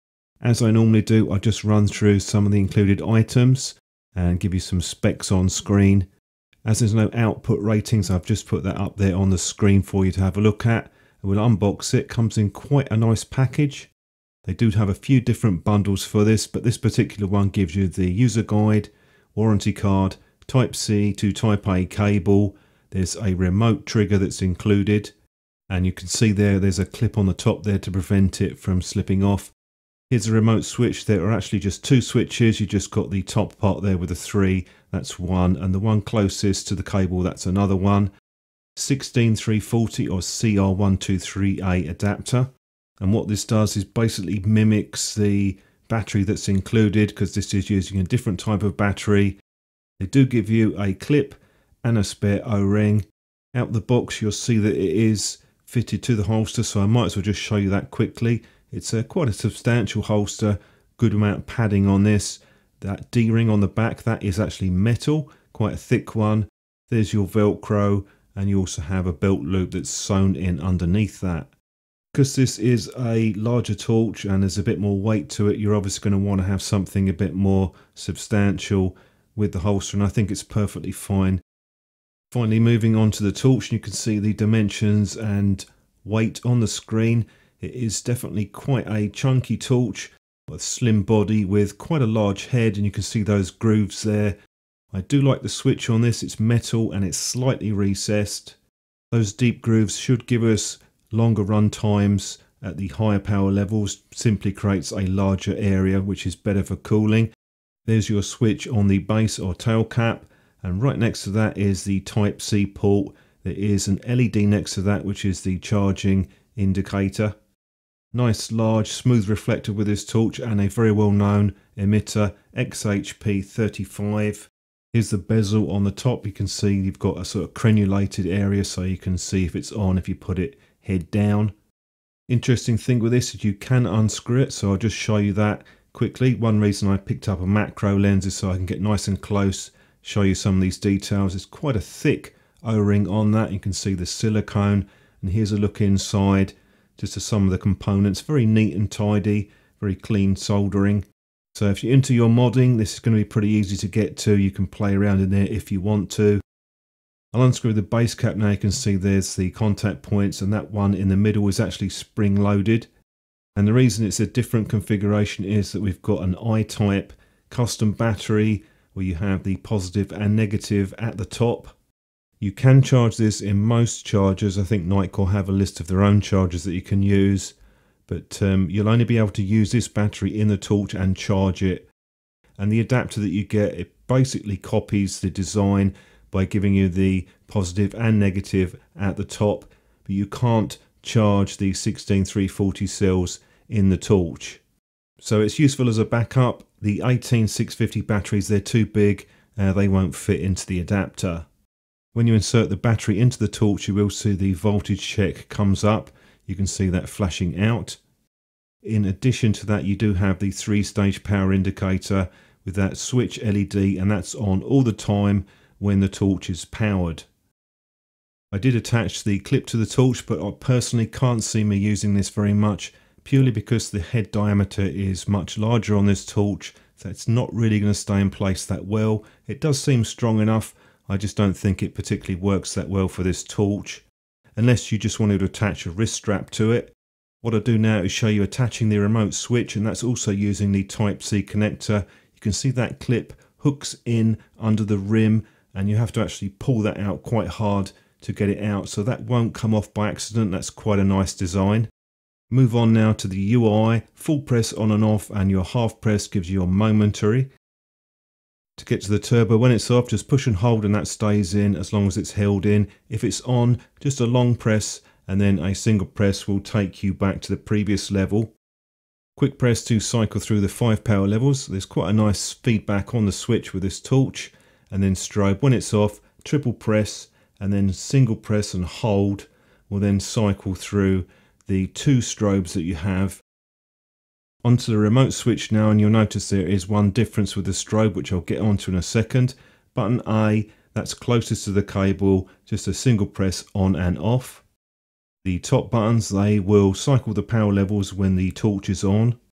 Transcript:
As I normally do, I just run through some of the included items and give you some specs on screen. As there's no output ratings, I've just put that up there on the screen for you to have a look at. We'll unbox it. Comes in quite a nice package. They do have a few different bundles for this, but this particular one gives you the user guide, warranty card, Type C to Type A cable. There's a remote trigger that's included. And you can see there, there's a clip on the top there to prevent it from slipping off. Here's a remote switch. There are actually just two switches. You just got the top part there with the three. That's one. And the one closest to the cable, that's another one. 16340 or CR123A adapter. And what this does is basically mimics the battery that's included because this is using a different type of battery they do give you a clip and a spare O-ring. Out the box you'll see that it is fitted to the holster so I might as well just show you that quickly. It's a, quite a substantial holster, good amount of padding on this. That D-ring on the back, that is actually metal, quite a thick one. There's your Velcro and you also have a belt loop that's sewn in underneath that. Because this is a larger torch and there's a bit more weight to it, you're obviously going to want to have something a bit more substantial with the holster and I think it's perfectly fine. Finally moving on to the torch you can see the dimensions and weight on the screen. It is definitely quite a chunky torch, a slim body with quite a large head and you can see those grooves there. I do like the switch on this, it's metal and it's slightly recessed. Those deep grooves should give us longer run times at the higher power levels, simply creates a larger area which is better for cooling. There's your switch on the base or tail cap and right next to that is the type C port. There is an LED next to that which is the charging indicator. Nice large smooth reflector with this torch and a very well known emitter XHP35. Here's the bezel on the top. You can see you've got a sort of crenulated area so you can see if it's on if you put it head down. Interesting thing with this is you can unscrew it so I'll just show you that quickly. One reason I picked up a macro lens is so I can get nice and close, show you some of these details. It's quite a thick O-ring on that. You can see the silicone and here's a look inside just to some of the components. Very neat and tidy, very clean soldering. So if you're into your modding, this is going to be pretty easy to get to. You can play around in there if you want to. I'll unscrew the base cap now. You can see there's the contact points and that one in the middle is actually spring loaded. And the reason it's a different configuration is that we've got an I-type custom battery where you have the positive and negative at the top. You can charge this in most chargers. I think Nitecore have a list of their own chargers that you can use. But um, you'll only be able to use this battery in the torch and charge it. And the adapter that you get, it basically copies the design by giving you the positive and negative at the top. But you can't charge the 16340 cells in the torch. So it's useful as a backup. The 18650 batteries, they're too big, uh, they won't fit into the adapter. When you insert the battery into the torch, you will see the voltage check comes up. You can see that flashing out. In addition to that, you do have the three stage power indicator with that switch LED and that's on all the time when the torch is powered. I did attach the clip to the torch, but I personally can't see me using this very much purely because the head diameter is much larger on this torch, so it's not really going to stay in place that well. It does seem strong enough, I just don't think it particularly works that well for this torch, unless you just wanted to attach a wrist strap to it. What I'll do now is show you attaching the remote switch, and that's also using the Type-C connector. You can see that clip hooks in under the rim, and you have to actually pull that out quite hard to get it out. So that won't come off by accident. That's quite a nice design. Move on now to the UI full press on and off and your half press gives you your momentary. To get to the turbo when it's off just push and hold and that stays in as long as it's held in. If it's on just a long press and then a single press will take you back to the previous level. Quick press to cycle through the five power levels. There's quite a nice feedback on the switch with this torch. And then strobe when it's off triple press and then single press and hold will then cycle through the two strobes that you have onto the remote switch now and you'll notice there is one difference with the strobe which I'll get onto in a second. Button A, that's closest to the cable, just a single press on and off. The top buttons, they will cycle the power levels when the torch is on.